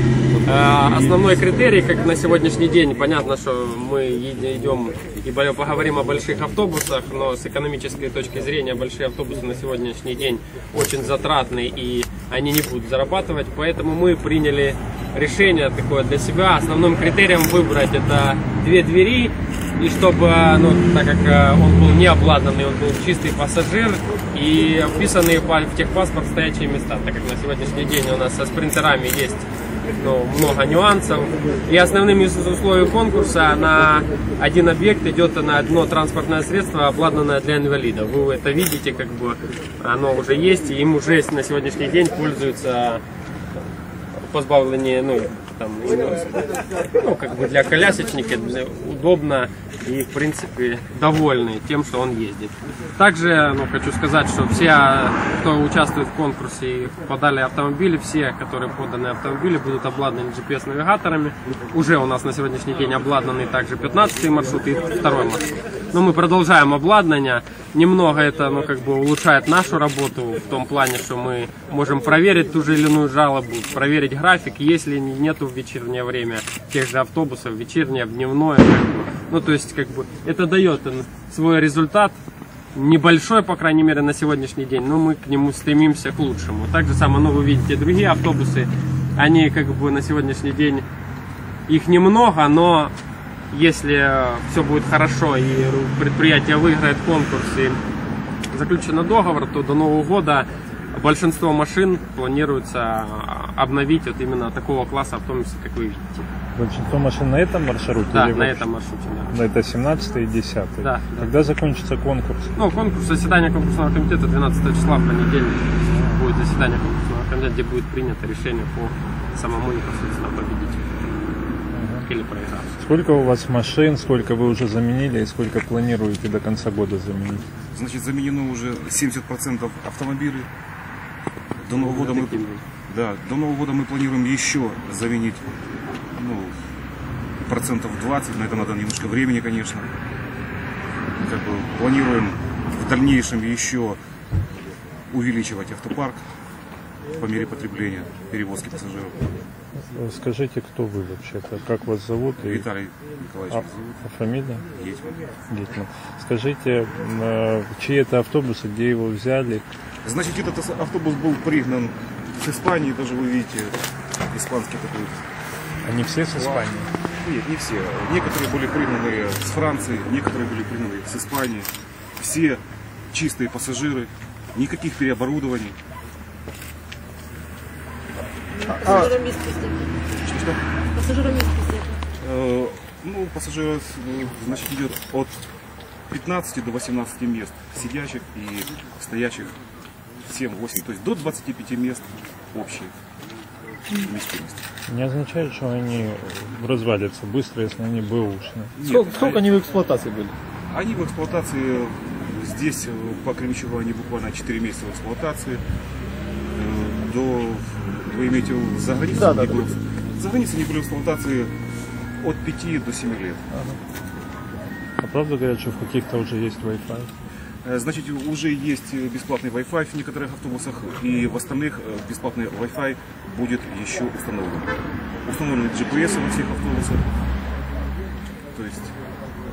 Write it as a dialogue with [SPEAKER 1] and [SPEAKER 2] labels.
[SPEAKER 1] Э, Основной критерий, как на сегодняшний день, понятно, что мы идем и поговорим о больших автобусах, но с экономической точки зрения большие автобусы на сегодняшний день очень затратны и они не будут зарабатывать, поэтому мы приняли решение такое для себя. Основным критерием выбрать это две двери и чтобы, ну, так как э, он был не обладнанный, он был чистый пассажир и вписанные в техпаспорт стоячие места, так как на сегодняшний день у нас со спринтерами есть ну, много нюансов. И основным из условий конкурса на один объект идет на одно транспортное средство, обладнанное для инвалидов. Вы это видите, как бы оно уже есть, и им уже на сегодняшний день пользуются позбавление, ну, там, ну, как бы для колясочника удобно и, в принципе, довольны тем, что он ездит. Также, ну, хочу сказать, что все, кто участвует в конкурсе и подали автомобили, все, которые поданы автомобили, будут обладнаны GPS-навигаторами. Уже у нас на сегодняшний день обладнаны также 15 маршрут и второй маршрут. Но мы продолжаем обладнание. Немного это, ну, как бы улучшает нашу работу в том плане, что мы можем проверить ту же или иную жалобу, проверить график, если нету в вечернее время тех же автобусов, вечернее, дневное, как бы. Ну, то есть, как бы, это дает свой результат, небольшой, по крайней мере, на сегодняшний день, но мы к нему стремимся к лучшему. Так же самое, ну, вы видите другие автобусы, они, как бы, на сегодняшний день их немного, но если все будет хорошо и предприятие выиграет конкурс и заключен договор, то до Нового года большинство машин планируется обновить вот именно такого класса автобуса, как вы видите.
[SPEAKER 2] Большинство машин на этом маршруте?
[SPEAKER 1] Да,
[SPEAKER 2] или
[SPEAKER 1] на
[SPEAKER 2] вообще?
[SPEAKER 1] этом маршруте, да.
[SPEAKER 2] Это 17 и 10
[SPEAKER 1] Да, да.
[SPEAKER 2] Когда закончится конкурс?
[SPEAKER 1] Ну, конкурс, заседание конкурсного комитета 12 числа в понедельник будет заседание конкурсного комитета, где будет принято решение по самому непосредственно победителю или проигравшему.
[SPEAKER 2] Сколько у вас машин, сколько вы уже заменили и сколько планируете до конца года заменить?
[SPEAKER 3] Значит, заменено уже 70% автомобилей. До Нового года мы, да, до Нового года мы планируем еще заменить ну, процентов 20. На это надо немножко времени, конечно. Как бы планируем в дальнейшем еще увеличивать автопарк по мере потребления перевозки пассажиров.
[SPEAKER 2] Скажите, кто вы вообще-то? Как вас зовут?
[SPEAKER 3] Виталий Николаевич
[SPEAKER 2] А, а фамилия?
[SPEAKER 3] Гетьман.
[SPEAKER 2] Гетман. Скажите, э, чьи это автобусы, где его взяли?
[SPEAKER 3] Значит, этот автобус был пригнан с Испании, даже вы видите, испанский такой.
[SPEAKER 2] Они все с Испании?
[SPEAKER 3] Нет, не все. Некоторые были пригнаны с Франции, некоторые были пригнаны с Испании. Все чистые пассажиры, никаких переоборудований.
[SPEAKER 4] Пассажирам пустят.
[SPEAKER 3] Что-что?
[SPEAKER 4] Пассажирам пустят.
[SPEAKER 3] Э, ну, пассажиров, э, значит, идет от 15 до 18 мест сидящих и стоящих 7-8, то есть до 25 мест общей вместимости.
[SPEAKER 2] Не означает, что они развалятся быстро, если они бэушные.
[SPEAKER 3] Нет,
[SPEAKER 5] Сколько, сколько они в эксплуатации были?
[SPEAKER 3] Они в эксплуатации, здесь э, по Кремчеву они буквально 4 месяца в эксплуатации. Э, До, вы имеете в виду за границей?
[SPEAKER 5] Да, да,
[SPEAKER 3] не
[SPEAKER 5] да.
[SPEAKER 3] За границей они были в эксплуатации от 5 до 7 лет.
[SPEAKER 2] А правда говорят, что в каких-то уже есть Wi-Fi?
[SPEAKER 3] Значит, уже есть бесплатный Wi-Fi в некоторых автобусах, и в остальных бесплатный Wi-Fi будет еще установлен. Установлены GPS во всех автобусах. То есть